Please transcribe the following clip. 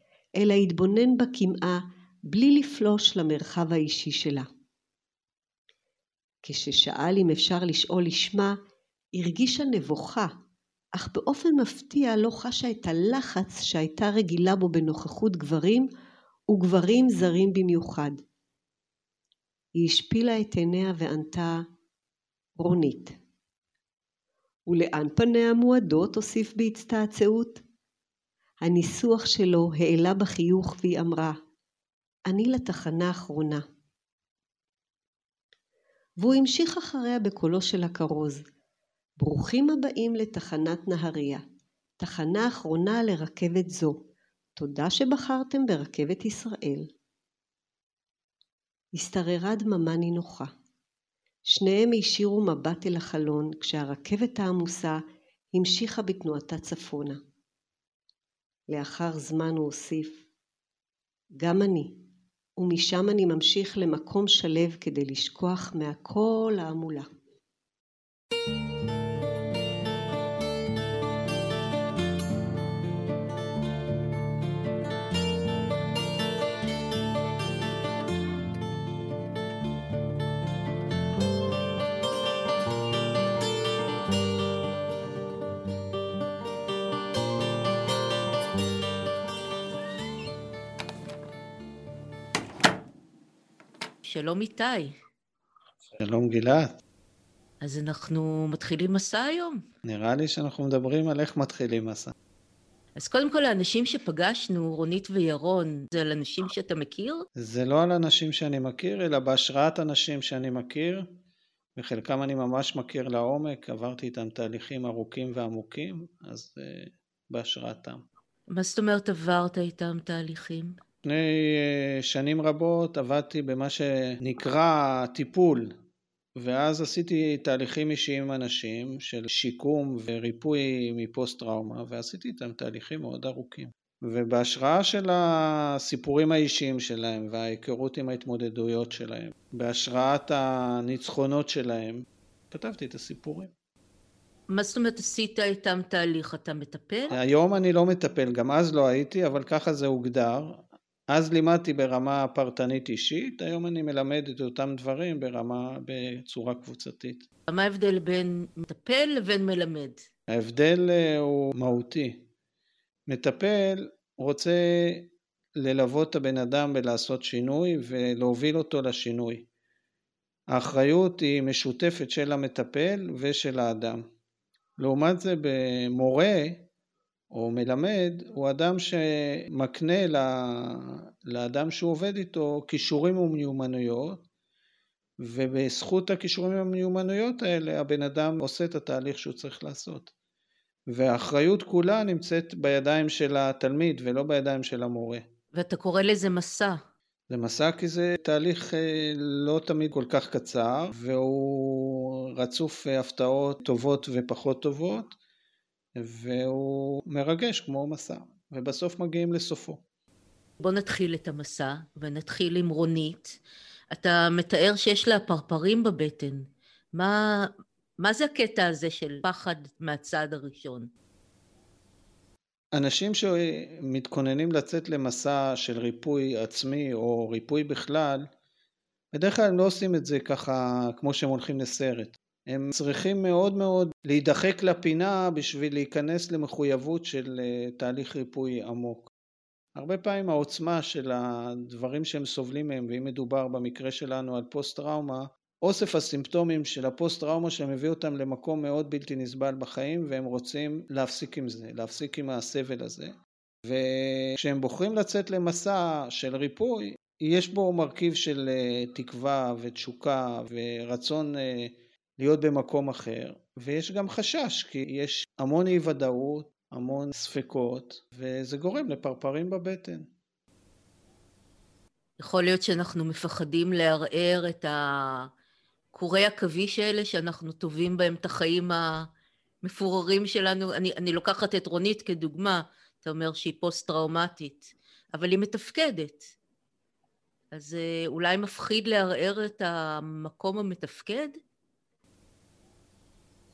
אלא התבונן בה קמעה בלי לפלוש למרחב האישי שלה. כששאל אם אפשר לשאול לשמה, הרגישה נבוכה, אך באופן מפתיע לא חשה את הלחץ שהייתה רגילה בו בנוכחות גברים, וגברים זרים במיוחד. היא השפילה את עיניה וענתה, רונית. ולאן פניה מועדות? הוסיף בהצטעצעות. הניסוח שלו העלה בחיוך והיא אמרה, אני לתחנה האחרונה. והוא המשיך אחריה בקולו של הכרוז, ברוכים הבאים לתחנת נהריה, תחנה אחרונה לרכבת זו. תודה שבחרתם ברכבת ישראל. השתררה דממה נינוחה. שניהם הישירו מבט אל החלון כשהרכבת העמוסה המשיכה בתנועתה צפונה. לאחר זמן הוא הוסיף, גם אני, ומשם אני ממשיך למקום שלב כדי לשכוח מהכל ההמולה. שלום איתי. שלום גלעד. אז אנחנו מתחילים מסע היום? נראה לי שאנחנו מדברים על איך מתחילים מסע. אז קודם כל האנשים שפגשנו, רונית וירון, זה על אנשים שאתה מכיר? זה לא על אנשים שאני מכיר, אלא בהשראת אנשים שאני מכיר, וחלקם אני ממש מכיר לעומק, עברתי איתם תהליכים ארוכים ועמוקים, אז uh, בהשראתם. מה זאת אומרת עברת איתם תהליכים? לפני אה, שנים רבות עבדתי במה שנקרא טיפול, ואז עשיתי תהליכים אישיים עם אנשים של שיקום וריפוי מפוסט טראומה, ועשיתי איתם תהליכים מאוד ארוכים. ובהשראה של הסיפורים האישיים שלהם וההיכרות עם ההתמודדויות שלהם, בהשראת הניצחונות שלהם, כתבתי את הסיפורים. מה זאת אומרת עשית איתם תהליך? אתה מטפל? היום אני לא מטפל, גם אז לא הייתי, אבל ככה זה הוגדר. אז לימדתי ברמה פרטנית אישית, היום אני מלמד את אותם דברים ברמה, בצורה קבוצתית. מה ההבדל בין מטפל לבין מלמד? ההבדל אה, הוא מהותי. מטפל רוצה ללוות את הבן אדם ולעשות שינוי ולהוביל אותו לשינוי. האחריות היא משותפת של המטפל ושל האדם. לעומת זה במורה או מלמד הוא אדם שמקנה לאדם שהוא עובד איתו כישורים ומיומנויות ובזכות הכישורים והמיומנויות האלה הבן אדם עושה את התהליך שהוא צריך לעשות. והאחריות כולה נמצאת בידיים של התלמיד ולא בידיים של המורה. ואתה קורא לזה מסע. זה מסע כי זה תהליך אה, לא תמיד כל כך קצר והוא רצוף הפתעות טובות ופחות טובות והוא מרגש כמו מסע, ובסוף מגיעים לסופו. בוא נתחיל את המסע, ונתחיל עם רונית. אתה מתאר שיש לה פרפרים בבטן. מה, מה זה הקטע הזה של פחד מהצעד הראשון? אנשים שמתכוננים לצאת למסע של ריפוי עצמי או ריפוי בכלל, בדרך כלל הם לא עושים את זה ככה כמו שהם הולכים לסרט. הם צריכים מאוד מאוד להידחק לפינה בשביל להיכנס למחויבות של אה, תהליך ריפוי עמוק. הרבה פעמים העוצמה של הדברים שהם סובלים מהם, ואם מדובר במקרה שלנו על פוסט טראומה, אוסף הסימפטומים של הפוסט טראומה שמביא אותם למקום מאוד בלתי נסבל בחיים והם רוצים להפסיק עם זה, להפסיק עם הסבל הזה. וכשהם בוחרים לצאת למסע של ריפוי, יש בו מרכיב של אה, תקווה ותשוקה ורצון אה, להיות במקום אחר, ויש גם חשש, כי יש המון אי ודאות, המון ספקות, וזה גורם לפרפרים בבטן. יכול להיות שאנחנו מפחדים לערער את הקורי עכביש האלה שאנחנו טובים בהם את החיים המפוררים שלנו. אני, אני לוקחת את רונית כדוגמה, אתה אומר שהיא פוסט-טראומטית, אבל היא מתפקדת. אז אה, אולי מפחיד לערער את המקום המתפקד?